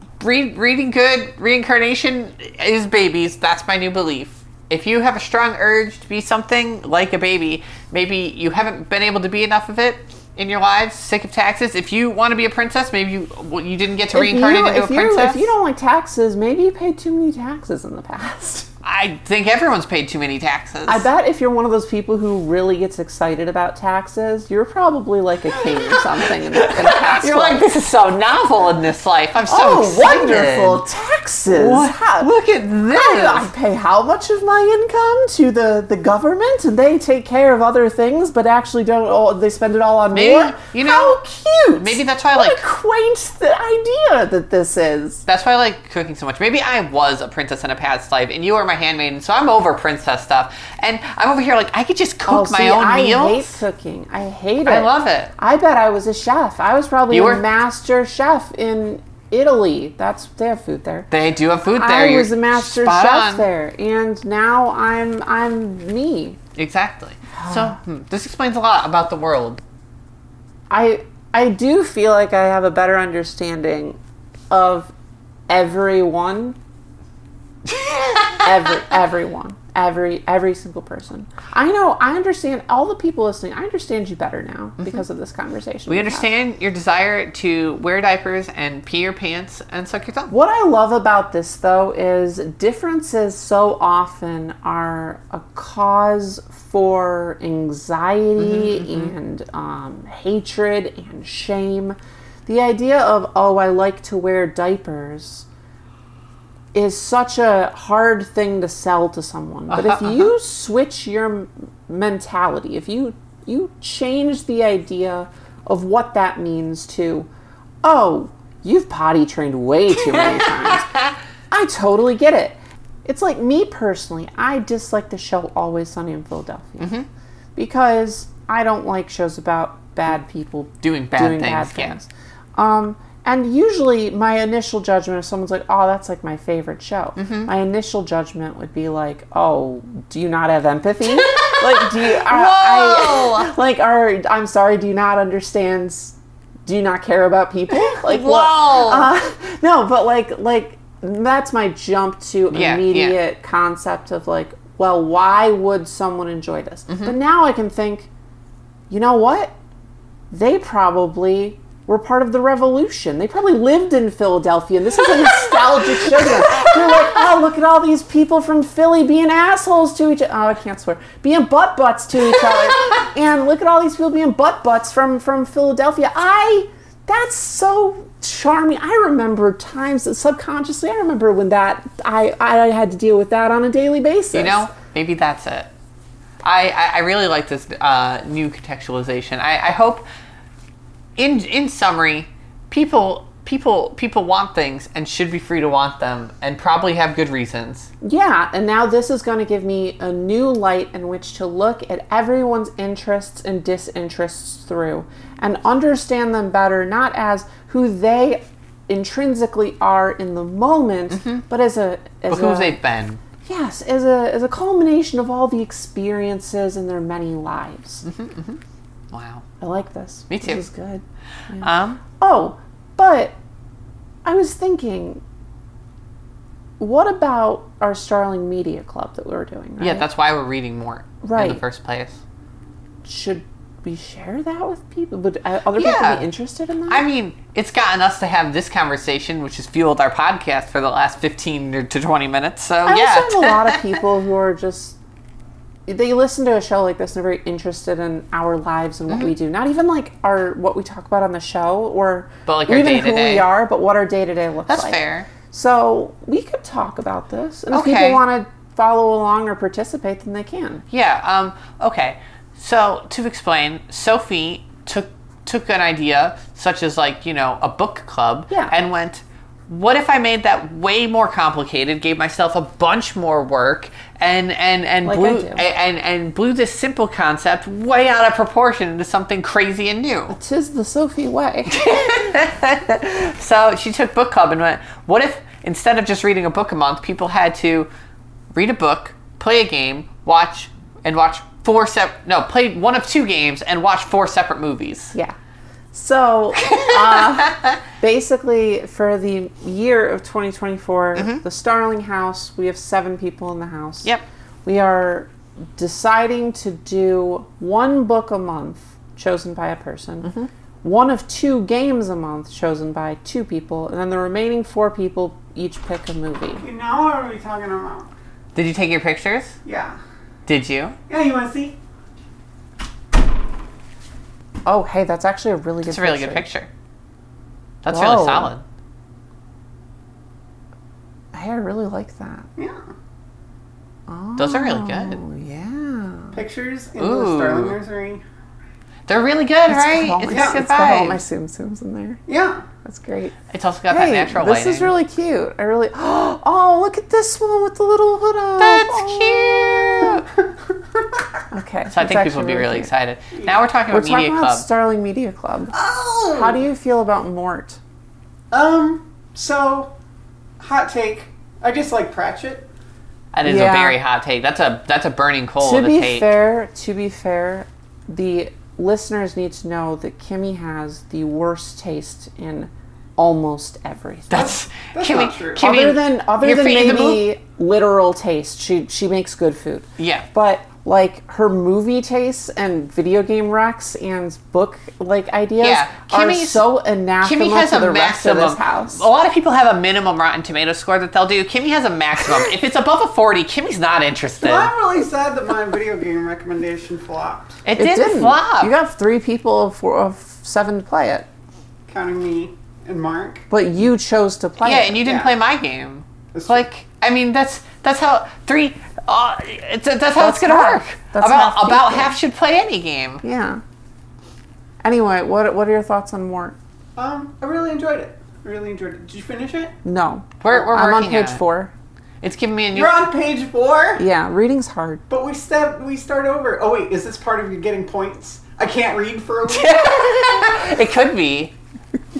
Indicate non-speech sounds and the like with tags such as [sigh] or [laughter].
read, reading good, reincarnation is babies. That's my new belief. If you have a strong urge to be something like a baby, maybe you haven't been able to be enough of it in your lives, sick of taxes. If you want to be a princess, maybe you well, you didn't get to reincarnate into a if, you, princess. if you don't like taxes, maybe you paid too many taxes in the past. I think everyone's paid too many taxes. I bet if you're one of those people who really gets excited about taxes, you're probably like a king or something in, in a [laughs] past You're like, life. this is so novel in this life. I'm so oh, excited. wonderful taxes! Wow, How- Look at I I this. pay how much of my income to the, the government, and they take care of other things, but actually don't. Oh, they spend it all on Maybe- war. you know, how cute! maybe that's why I what like- a quaint th- idea that this is. That's why I like cooking so much. Maybe I was a princess in a past life, and you are my handmaiden, so I'm over princess stuff. And I'm over here like I could just cook my Oh, see, own I meals. hate cooking. I hate it. I love it. I bet I was a chef. I was probably You a were- master chef in Italy. That's they have food there. They do have food there. I You're was a master spot chef on. there, and now I'm I'm me. [sighs] Exactly. So hmm, this explains a lot about the world. I I do feel like I have a better understanding of everyone. [laughs] every everyone. Every every single person. I know I understand all the people listening. I understand you better now because of this conversation. Mm-hmm. We we've had. understand your desire to wear diapers and pee your pants and suck your thumb. What I love about this though is differences so often are a cause for anxiety Mm-hmm, and um, hatred and shame. The idea of, oh, I like to wear diapers is such a hard thing to sell to someone. But if you switch your m- mentality, if you you change the idea of what that means to, oh, you've potty trained way too many times. I totally get it. It's like me personally, I dislike the show Always Sunny in Philadelphia because I don't like shows about bad people Doing bad doing things. bad yeah. things. Um, and usually, my initial judgment if someone's like, "Oh, that's like my favorite show," my initial judgment would be like, "Oh, do you not have empathy? like, do you? Are, I, [laughs] like, are I'm sorry, do you not understand? Do you not care about people? Like, what- Whoa. uh, no, but like, like that's my jump to Yeah, yeah. immediate concept of like, well, why would someone enjoy this? But now I can think, you know what? They probably were part of the revolution. They probably lived in Philadelphia, and this is a nostalgic show to them. They're like, oh, look at all these people from Philly being assholes to each other. Oh, I can't swear. Being butt butts to each other. and look at all these people being butt butts from, from Philadelphia. I, that's so charming. I remember times that subconsciously, I remember when that, I, I had to deal with that on a daily basis. You know, maybe that's it. I, I, I really like this uh, new contextualization. I, I hope, in in summary, people people people want things and should be free to want them and probably have good reasons. Yeah, and now this is going to give me a new light in which to look at everyone's interests and disinterests through and understand them better, not as who they intrinsically are in the moment, but as a as Mm-hmm. Who a, they've been. yes, as a as a culmination of all the experiences in their many lives. Wow. I like this. Mm-hmm. Me too. This is good. Um. Oh, but I was thinking, what about our Starling Media Club that we were doing? Right? Yeah, that's why we're reading more in the Right. first place. should we share that with people? Would uh, other Yeah. people be interested in that? I mean, it's gotten us to have this conversation, which has fueled our podcast for the last fifteen or to twenty minutes. So I yeah, also have a [laughs] lot of people who are just they listen to a show like this and are very interested in our lives and what we Mm-hmm. do. Not even like our what we talk about on the show or, But, like, or our even who day-to-day. we are, but what our day to day looks that's like. fair. So we could talk about this, and if Okay. people want to follow along or participate, then they can. Yeah. Um, okay. So to explain, Sophie took took an idea such as like you know a book club Yeah. and went, what if I made that way more complicated? Gave myself a bunch more work and and and Like I blew do. a- and and blew this simple concept way out of proportion into something crazy and new. Tis the Sophie way. [laughs] So she took book club and went, what if instead of just reading a book a month, people had to read a book, play a game, watch and watch four sep no played one of two games and watched four separate movies. Yeah. So uh, [laughs] basically, for the year of 2024, the Starling House, we have seven people in the house. Yep. We are deciding to do one book a month chosen by a person, one of two games a month chosen by two people, and then the remaining four people each pick a movie. You know what are we talking about? Did you take your pictures? Yeah. Did you? Yeah, you want to see? Oh, hey, that's actually a really good It's a really picture. good picture. That's Whoa. really solid. Hey, I really like that. Yeah. Oh, Those are really good. yeah. Pictures in the Ooh. Starling Nursery. They're really good, right? It's got all It's my, got good it's got all my vibes. Tsum Tsums in there. Yeah. That's great. It's also got that Hey, natural this lighting. is really cute. I really. [gasps] Oh, look at this one with the little hood up. That's Oh. cute. Okay. So I think people would be really excited. Now we're talking We're about media talking about club. Starling Media Club. oh. How do you feel about Mort? [laughs] Um. So, hot take. I just like Pratchett. that is Yeah. a very hot take. That's a that's a burning coal to of a be take. fair, to be fair, the listeners need to know that Kimmy has the worst taste in almost everything. That's, That's can we- not true. can we- other than other your than feet in the boot? maybe literal taste, she she makes good food. Yeah. but like her movie tastes and video game wrecks and book like ideas Yeah, are Kimmy's- so anathema Kimmy has to the a maximum. Oh, rest of this house. A lot of people have a minimum Rotten Tomato score that they'll do. Kimmy has a maximum. if it's above a forty, Kimmy's not interested. Well, I'm really sad that my video game recommendation flopped. It, It didn't, didn't. flop. You got three people of, four, of seven to play it, Counting me and Mark. but you chose to play yeah, it. and you didn't yeah. play my game. That's like, I mean, that's that's how three. Uh, it's, that's how That's it's gonna half. work. That's about half about people. half should play any game. Yeah. Anyway, what what are your thoughts on Mort? Um, I really enjoyed it. I really enjoyed it. Did you finish it? No, We're, we're I'm on working page it. four. It's giving me a new. You're on page four. Yeah, reading's hard. But we step. We start over. Oh wait, is this part of you getting points? I can't read [laughs] for a week. [laughs] it could be.